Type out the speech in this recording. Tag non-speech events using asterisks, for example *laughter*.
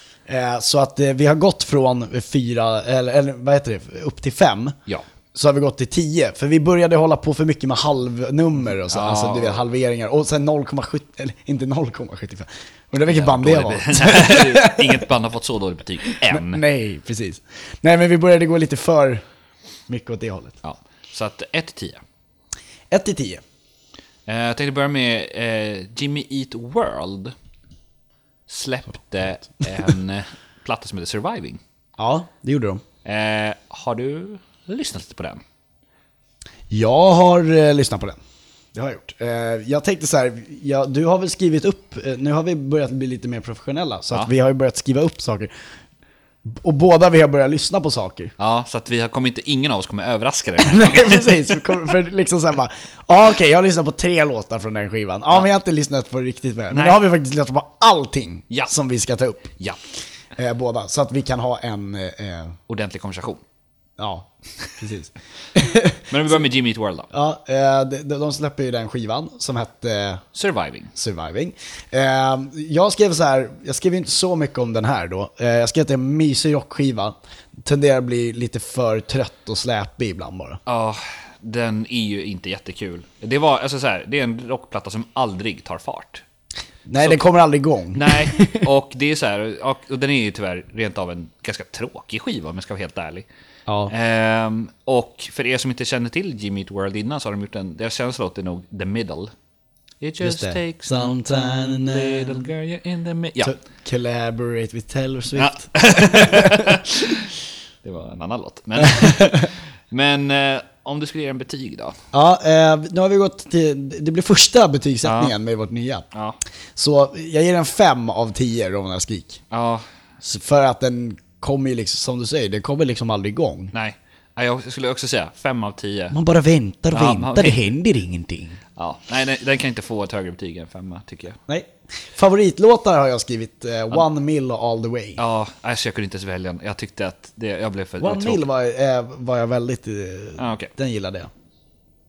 Eh, så att eh, vi har gått från fyra, eller, eller vad heter det, upp till fem. ja. så har vi gått till 10, för vi började hålla på för mycket med halvnummer och så, alltså du vet halveringar, och sen 0,70, eller inte 0,75, undrar vilket band det var? *laughs* Dåligt- Inget band har fått så dåligt betyg än. Nej, precis. Nej men vi började gå lite för mycket åt det hållet. Ja. Så att 1 till 10. 1 till 10. Eh, Jag tänkte börja med eh, Jimmy Eat World släppte en eh, platta som heter Surviving. Ja, det gjorde de. Eh, har du lyssnat lite på den? Jag har eh, lyssnat på den. Det har jag gjort. Eh, jag tänkte så här, ja, du har väl skrivit upp, eh, nu har vi börjat bli lite mer professionella, så Ja. att vi har ju börjat skriva upp saker. Och båda vi har börjat lyssna på saker. *laughs* Ja, så att vi har kommit, ingen av oss kommer överraska dig. Nej precis, för, för liksom såhär bara, ja okej jag har lyssnat på tre låtar från den skivan, ja men jag har inte lyssnat på riktigt med. Men Nej. nu har vi faktiskt lyssnat på allting Ja. som vi ska ta upp, Ja, eh, båda. Så att vi kan ha en, eh, eh, ordentlig konversation. ja *laughs* precis. Men om vi börjar med Jimmy Eat World då. ja, eh, de, de släpper ju den skivan som hette eh, Surviving. Surviving. Eh, jag skrev så här, jag skrev ju inte så mycket om den här då. Eh, jag skrev att det är en mysig rockskiva, tenderar att bli lite för trött och släpig ibland bara. Ja, den är ju inte jättekul. Det var, alltså så här, det är en rockplatta som aldrig tar fart. Nej, den kommer aldrig igång. *laughs* Nej, och det är så här, och, och den är ju tyvärr rent av en ganska tråkig skiva om jag ska vara helt ärlig. Ja. Ehm, och för er som inte känner till Jimmy Eat World innan så har de gjort en, deras senaste låt är nog The Middle. It just det. takes some Sometime time, and then- Typ. little girl, you're in the middle. Ja, To collaborate with Taylor Ja. Swift. det var en annan låt. *laughs* Men, men eh, om du skulle ge en betyg då? Ja, eh, nu har vi gått till, det blir första betygssättningen med vårt nya. Ja. Så jag ger den 5 av 10, Rovna Skrik. Ja, Så För att den kommer ju liksom, som du säger, den kommer liksom aldrig igång. nej. Ja, Jag skulle också säga 5 av 10. Man bara väntar och Ja, väntar, man- det händer ingenting. Ja, nej, nej, den kan inte få ett högre betyg än 5 tycker jag. Nej. Favoritlåtar har jag skrivit, eh, One Mill och All The Way. Ja, alltså jag kunde inte ens välja en. Jag tyckte att det, jag blev för One tråkig. Mill var, eh, var jag väldigt, eh, Ja, okej. den gillade jag.